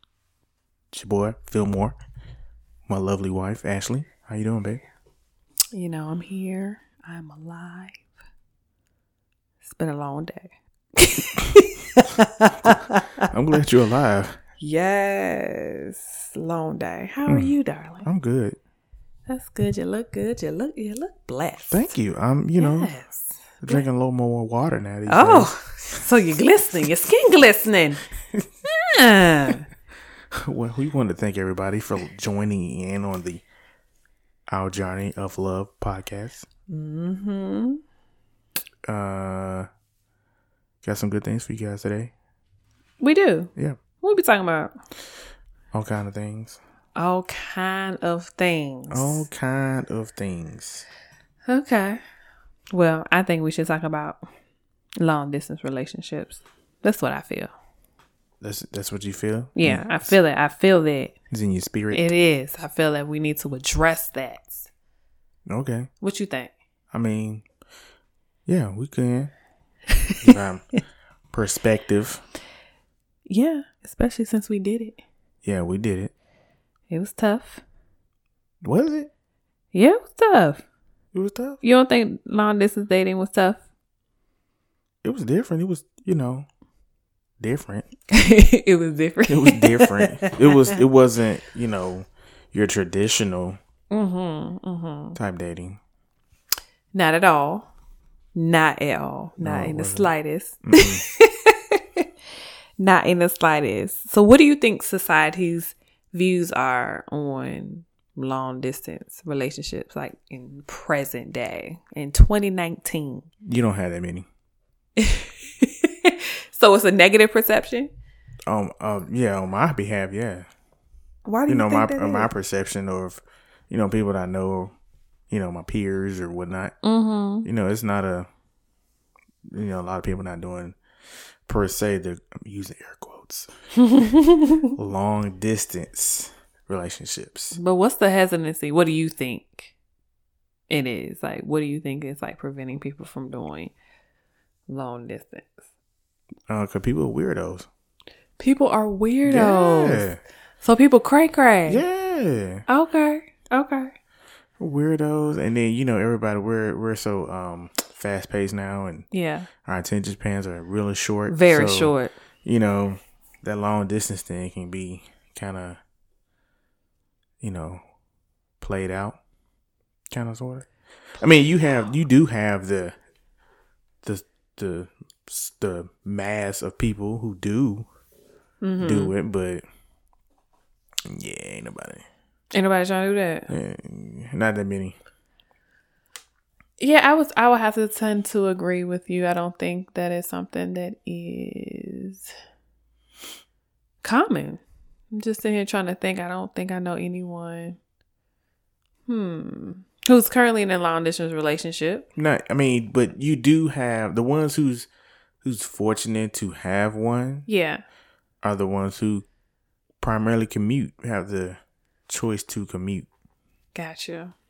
It's your boy, Fillmore. My lovely wife, Ashley. How you doing, babe? You know, I'm here. I'm alive. It's been a long day. I'm glad you're alive. Yes, long day. How are Hmm. you, darling? I'm good. That's good. You look good. You look you look blessed. Thank you. I'm, you know, Yes. drinking a little more water now. Oh, so you're glistening. Your skin glistening. Well, we want to thank everybody for joining in on the Our Journey of Love podcast. mm-hmm. Uh, got some good things for you guys today. We do. Yeah, What we be talking about? all kind of things. All kind of things. All kind of things. Okay. Well, I think we should talk about long distance relationships. That's what I feel. That's that's what you feel. Yeah, I feel it. I feel that It's in your spirit. it is. I feel that we need to address that. okay. What you think? I mean, yeah, we can. um, perspective. Yeah, especially since we did it. Yeah, we did it. It was tough. Was it? Yeah, it was tough. It was tough. You don't think long distance dating was tough? It was different. It was, you know, different. it was different. It was different. it was. It wasn't, you know, your traditional mm-hmm, mm-hmm. type dating. Not at all. Not at all. Not it in the slightest. Not in the slightest. So, what do you think society's views are on long distance relationships, like in present day, in 2019? you don't have that many. so, it's a negative perception. Um. Uh, yeah. On my behalf, yeah. Why do You you, know, my that my perception of, you know, people that I know, you know, my peers or whatnot. Mhm. you know, it's not a, you know, a lot of people not doing per se the I'm using air quotes long distance relationships. But what's the hesitancy? What do you think it is? Like, what do you think is like preventing people from doing long distance? Uh, cause people are weirdos. People are weirdos. Yeah, So people cray cray. yeah, Okay. Okay. weirdos. And then you know, everybody we're we're so um fast paced now, and Yeah. our attention spans are really short. Very So, short. You know, that long distance thing can be kind of, you know, played out, kind of sort of. I mean, you have you do have the the the the mass of people who do Mm-hmm. do it, but yeah, ain't nobody, Ain't nobody trying to do that. eh, not that many. Yeah, I was. I would have to tend to agree with you. I don't think that is something that is common. I'm just sitting here trying to think. I don't think I know anyone. Hmm. Who's currently in a long distance relationship? Not, I mean, but you do have the ones who's who's fortunate to have one Yeah. are the ones who primarily commute, have the choice to commute. Gotcha.